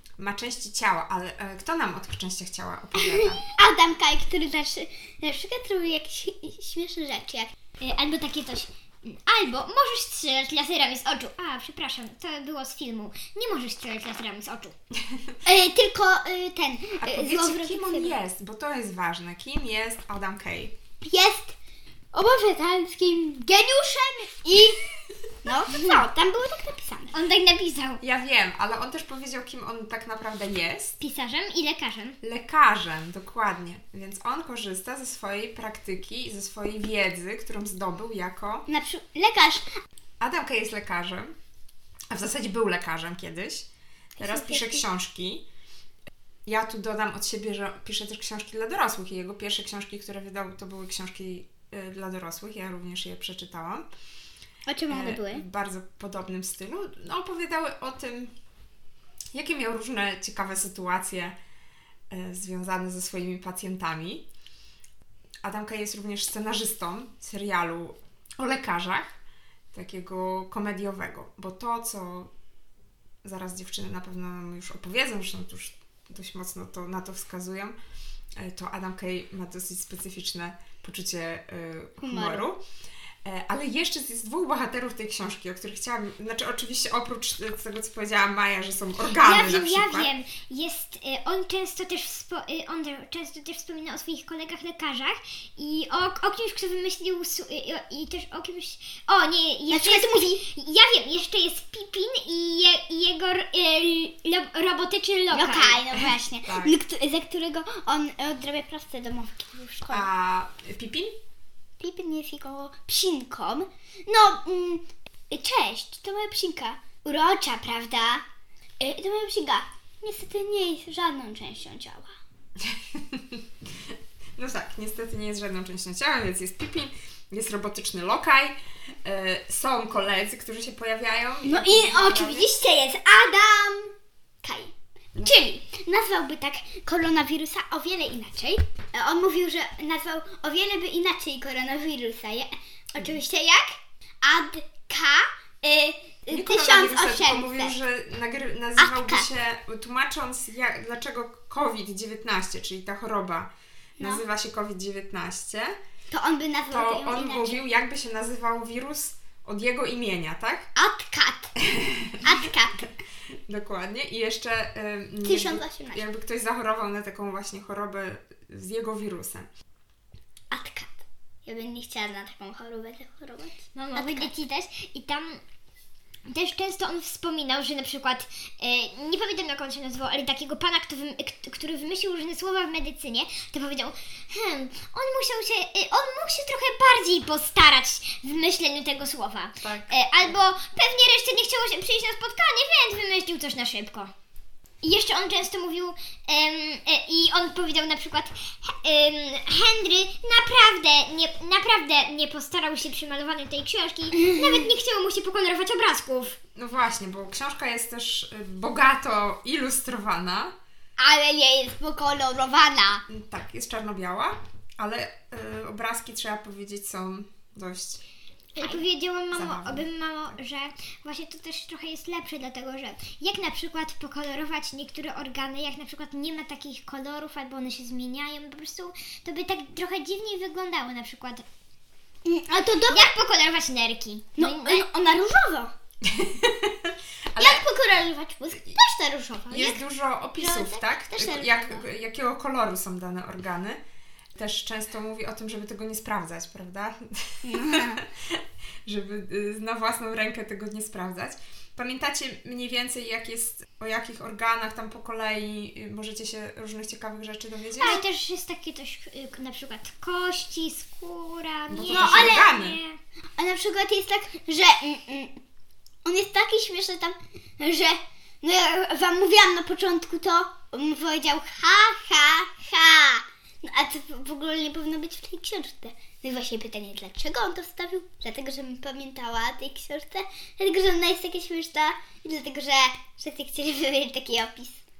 Ma części ciała, ale e, kto nam o tych częściach ciała opowiada? Adam Kaj, który zawsze, na przykład robi jakieś śmieszne rzeczy, jak, y, albo takie coś. Albo możesz strzelać laserami z oczu. A, przepraszam, to było z filmu. Nie możesz strzelać laserami z oczu. Y, tylko y, ten. A złowrogi kim on jest, bo to jest ważne. Kim jest Adam Kay? jest obywatelskim geniuszem i... No, co? Tam było tak napisane. On tak napisał. Ja wiem, ale on też powiedział, kim on tak naprawdę jest. Pisarzem i lekarzem. Lekarzem, dokładnie. Więc on korzysta ze swojej praktyki i ze swojej wiedzy, którą zdobył jako. Na przykład lekarz. Adam Kay jest lekarzem, a w zasadzie był lekarzem kiedyś. Teraz pisze książki. Ja tu dodam od siebie, że pisze też książki dla dorosłych i jego pierwsze książki, które wydał, to były książki y, dla dorosłych. Ja również je przeczytałam. O czym E, one były? W bardzo podobnym stylu. No, opowiadały o tym, jakie miał różne ciekawe sytuacje e, związane ze swoimi pacjentami. Adam Kay jest również scenarzystą serialu o lekarzach, takiego komediowego, bo to, co zaraz dziewczyny na pewno nam już opowiedzą, zresztą już dość mocno to, na to wskazują, e, to Adam Kay ma dosyć specyficzne poczucie e, Humoru. humoru. E, Ale jeszcze jest dwóch bohaterów tej książki, o których chciałam, znaczy oczywiście oprócz tego, co powiedziała Maja, że są organy Ja na wiem, ja wiem. Jest, y, on często też y, on często też wspomina o swoich kolegach lekarzach i o, o kimś, kto wymyślił su- i, i też o kimś. O nie, jeszcze jest, mówi. Ja wiem, jeszcze jest Pipin i, je, i jego y, lo, robotyczny lokal. Lokaj, no właśnie. Tak. Za którego on odrabia kiedy był w szkole. A Pipin? Pipin jest jego psinką. No, mm, cześć, to moja psinka. Urocza, prawda? Y, To moja psinka. Niestety nie jest żadną częścią ciała. No tak, niestety nie jest żadną częścią ciała, więc jest Pipin, jest robotyczny lokaj, e, są koledzy, którzy się pojawiają. No i oczywiście jest Adam. Czyli nazwałby tak koronawirusa o wiele inaczej. E, On mówił, że nazwał o wiele by inaczej koronawirusa. Je, oczywiście jak? Ad y, y, Nie koronawirusa, tylko 1800. mówił, że nagry- nazywałby Atka. się, tłumacząc jak, dlaczego COVID-19, czyli ta choroba No. nazywa się COVID-19, To on by nazwał to ją on inaczej. mówił, jakby się nazywał wirus od jego imienia, tak? Atkat. Atkat. Dokładnie. I jeszcze jakby, 1018. jakby ktoś zachorował na taką właśnie chorobę z jego wirusem. Atkat. Ja bym nie chciała na taką chorobę zachorować. No, Atka. mogę ci też. I tam też często on wspominał, że na przykład, e, nie pamiętam jak on się nazywał, ale takiego pana, który wymyślił różne słowa w medycynie, to powiedział, hmm, on musiał się, e, on mógł się trochę bardziej postarać w myśleniu tego słowa. Tak. E, albo pewnie reszcie nie chciało się przyjść na spotkanie, więc wymyślił coś na szybko. I jeszcze on często mówił, e, i on powiedział na przykład, em, Henry naprawdę nie, naprawdę nie postarał się przy malowaniu tej książki, nawet nie chciało mu się pokolorować obrazków. No właśnie, bo książka jest też y, bogato ilustrowana. Ale nie jest pokolorowana. Tak, jest czarno-biała, ale y, obrazki trzeba powiedzieć są dość. I powiedziałam mamo, obym mamo, że właśnie to też trochę jest lepsze, dlatego że jak na przykład pokolorować niektóre organy, jak na przykład nie ma takich kolorów, albo one się zmieniają, po prostu to by tak trochę dziwniej wyglądało na przykład. Mm, A to dobrze. Jak pokolorować nerki? No, i- no, ona różowo. Ale Jak pokolorować mózg? Też ta różowa. jest Jak? dużo opisów, tak, tak? też Jak, jakiego koloru są dane organy. Też często mówi o tym, żeby tego nie sprawdzać, prawda? żeby y, na własną rękę tego nie sprawdzać. Pamiętacie mniej więcej, jak jest, o jakich organach tam po kolei y, możecie się różnych ciekawych rzeczy dowiedzieć? Ale też jest takie coś, y, na przykład kości, skóra, Bo to mięśnie. też organy. A na przykład jest tak, że mm, mm, on jest taki śmieszny tam, że no ja wam mówiłam na początku to, on powiedział ha, ha, ha. No a to w ogóle nie powinno być w tej książce. No i właśnie pytanie, dlaczego on to wstawił? Dlatego, żebym pamiętała o tej książce? Dlatego, że ona jest taka śmieszna i dlatego, że wszyscy chcieli wymierzyć taki opis.